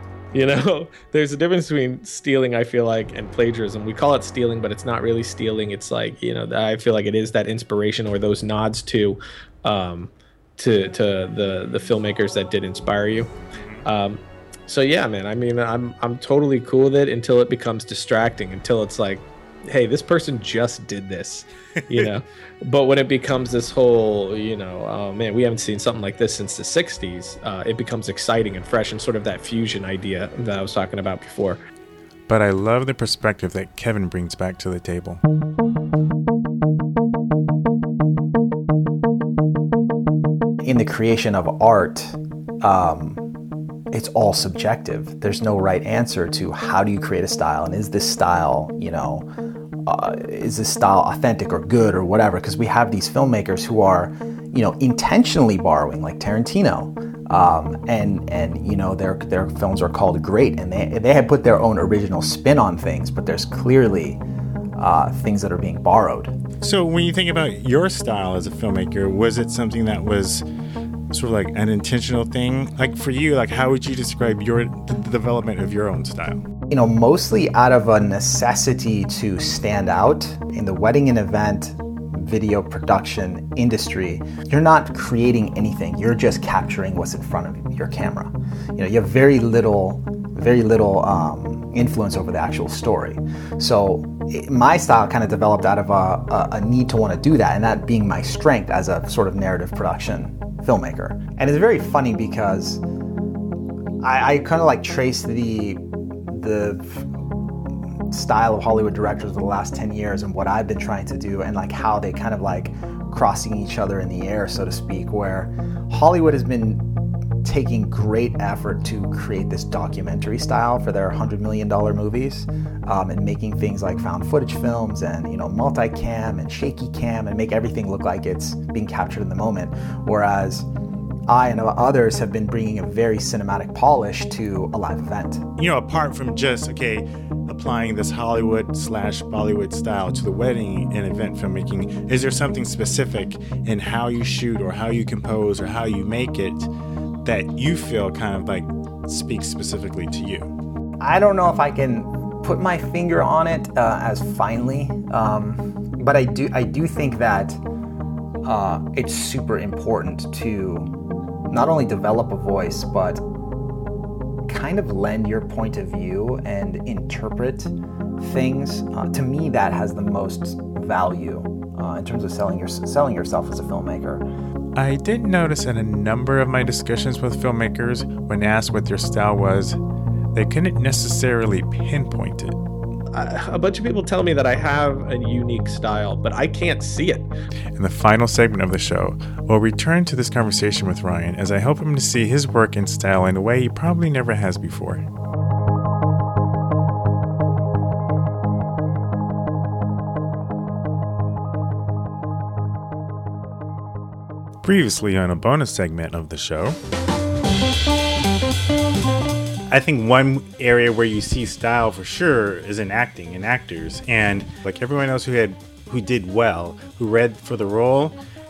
you know there's a difference between stealing i feel like and plagiarism. We call it stealing but it's not really stealing. It's like you know i feel like it is that inspiration or those nods to um to to the the filmmakers that did inspire you. Um, so yeah, man. I mean, I'm I'm totally cool with it until it becomes distracting. Until it's like, hey, this person just did this, you know. but when it becomes this whole, you know, oh man, we haven't seen something like this since the '60s. Uh, it becomes exciting and fresh, and sort of that fusion idea that I was talking about before. But I love the perspective that Kevin brings back to the table. In the creation of art, um, it's all subjective. There's no right answer to how do you create a style, and is this style, you know, uh, is this style authentic or good or whatever? Because we have these filmmakers who are, you know, intentionally borrowing, like Tarantino, um, and and you know their their films are called great, and they they have put their own original spin on things, but there's clearly uh, things that are being borrowed. So, when you think about your style as a filmmaker, was it something that was sort of like an intentional thing? Like for you, like how would you describe your the development of your own style? you know, mostly out of a necessity to stand out in the wedding and event video production industry. You're not creating anything. You're just capturing what's in front of your camera. You know, you have very little, very little um, influence over the actual story. So my style kind of developed out of a, a, need to want to do that, and that being my strength as a sort of narrative production filmmaker. And it's very funny because I, I kind of like trace the the style of Hollywood directors of the last 10 years and what I've been trying to do and like how they kind of like crossing each other in the air, so to speak, where Hollywood has been taking great effort to create this documentary style for their $100 million movies um, and making things like found footage films and, you know, multicam and shaky cam and make everything look like it's being captured in the moment. Whereas I and others have been bringing a very cinematic polish to a live event. You know, apart from just okay, applying this Hollywood slash Bollywood style to the wedding and event filmmaking, is there something specific in how you shoot or how you compose or how you make it that you feel kind of like speaks specifically to you? I don't know if I can put my finger on it uh, as finely, um, but I do. I do think that uh, it's super important to not only develop a voice, but kind of lend your point of view and interpret things. Uh, to me, that has the most value uh, in terms of selling your selling yourself as a filmmaker. I did notice in a number of my discussions with filmmakers, when asked what their style was, they couldn't necessarily pinpoint it. a bunch of people tell me that I have a unique style, but I can't see it. In the final segment of the show, we'll return to this conversation with Ryan as I help him to see his work and style in a way he probably never has before. Previously on a bonus segment of the show. I think one area where you see style for sure is in acting and actors, and like everyone else who had who did well, who read for the role,